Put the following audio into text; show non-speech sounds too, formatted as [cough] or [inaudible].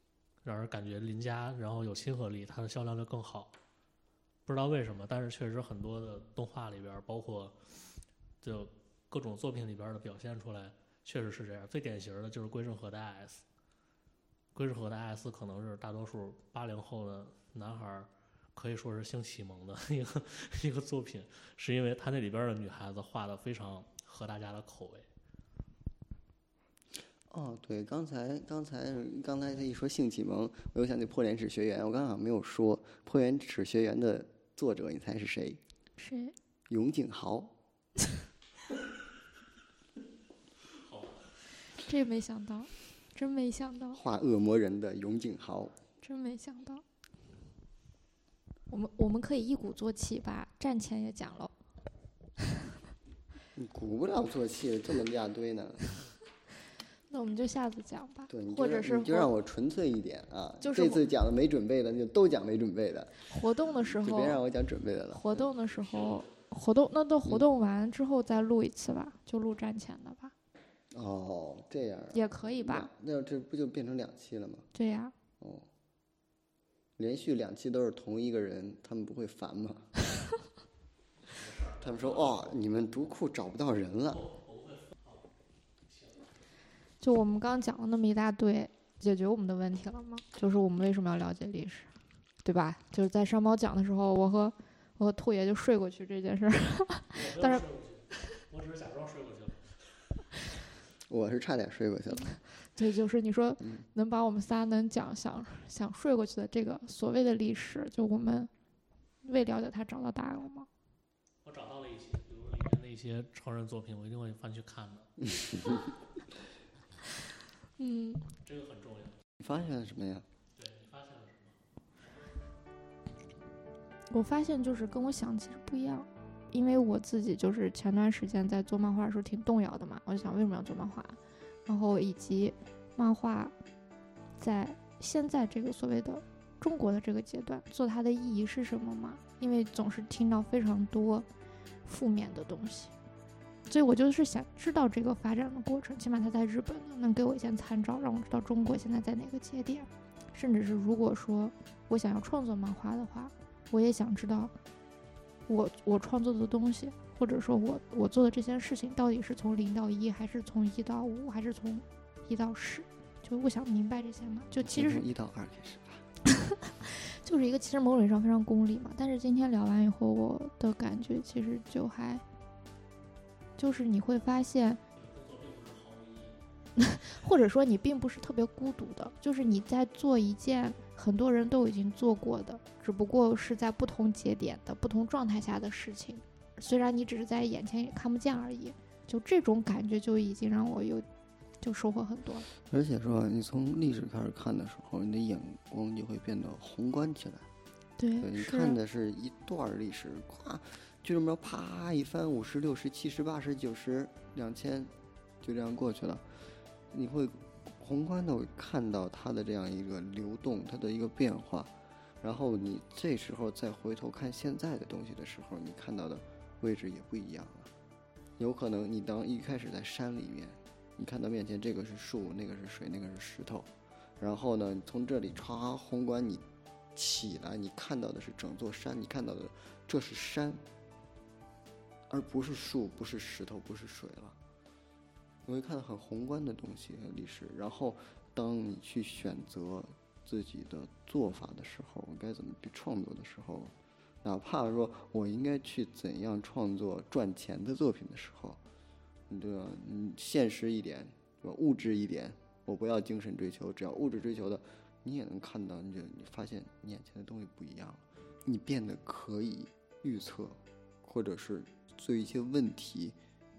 让人感觉邻家，然后有亲和力，她的销量就更好。不知道为什么，但是确实很多的动画里边儿，包括就各种作品里边儿的表现出来，确实是这样。最典型的就是龟正和的 IS，龟正和的 IS 可能是大多数八零后的男孩儿可以说是性启蒙的一个 [laughs] 一个作品，是因为他那里边儿的女孩子画的非常合大家的口味。哦，对，刚才刚才刚才他一说性启蒙，我又想起破脸耻学园，我刚刚好像没有说破脸耻学园的作者，你猜是谁？谁？永井豪。这没想到，真没想到，画恶魔人的永井豪，真没想到。我们我们可以一鼓作气把战前也讲了，你鼓不了做气了，这么一大堆呢。那我们就下次讲吧对，你，就或者让是你就活让我纯粹一点啊。就是这我次讲的没准备的，你就都讲没准备的，活动的时就别让候，我讲准备的了。嗯活动的时候，活动那都活动完之后再录一次吧，就录战前的吧，哦，这样啊也可以吧？？那那这不就变成两期了吗？对呀、哦，连续两期都是同一个人，他们不会 [laughs] 烦吗？他们说：“哦，你们读库找不到人了。就我们刚讲了那么一大堆，解决我们的问题了吗？就是我们为什么要了解历史，对吧？就是在山猫讲的时候，我和我和兔爷就睡过去这件事儿。 [laughs] 但是我只是假装睡过去了。”我是差点睡过去了。对，就是你说嗯能把我们仨能讲想想睡过去的这个所谓的历史，就我们为了解它找到答案了吗？我找到了一些，比如里面的一些超人作品，我一定会翻去看的，嗯，这个很重要。你发现了什么呀？对你发现了什么？我发现就是跟我想其实不一样，因为我自己就是前段时间在做漫画的时候挺动摇的嘛，我就想为什么要做漫画，啊然后以及漫画在现在这个所谓的中国的这个阶段做它的意义是什么嘛？因为总是听到非常多负面的东西，所以我就是想知道这个发展的过程，起码它在日本能给我一些参照，让我知道中国现在在哪个节点，甚至是如果说我想要创作漫画的话。我也想知道我，我创作的东西，或者说我我做的这件事情，到底是从零到一，还是从一到五，还是从一到十？就我想明白这些嘛。就其实是从一到二开始吧。就是一个其实某种意义上非常功利嘛。但是今天聊完以后，我的感觉其实就还，就是你会发现， [laughs] 或者说你并不是特别孤独的，就是你在做一件很多人都已经做过的，只不过是在不同节点的不同状态下的事情。虽然你只是在眼前也看不见而已，就这种感觉就已经让我有就收获很多了。而且说，你从历史开始看的时候，你的眼光就会变得宏观起来。对啊对，你看的是一段儿历史，咵，就这么着啪一翻，五十、六十、七十、八十、九十、两千，就这样过去了。你会宏观的看到它的这样一个流动，它的一个变化，然后你这时候再回头看现在的东西的时候，你看到的位置也不一样了。有可能你当一开始在山里面，你看到面前这个是树，那个是水，那个是石头，然后呢，你从这里歘宏观你起来，你看到的是整座山，你看到的这是山，而不是树，不是石头，不是水了。你会看到很宏观的东西和历史，然后当你去选择自己的做法的时候，该怎么去创作的时候，哪怕说我应该去怎样创作赚钱的作品的时候，你对吧？你现实一点，对吧？物质一点，我不要精神追求，只要物质追求的，你也能看到，你就你发现你眼前的东西不一样了，你变得可以预测，或者是对一些问题，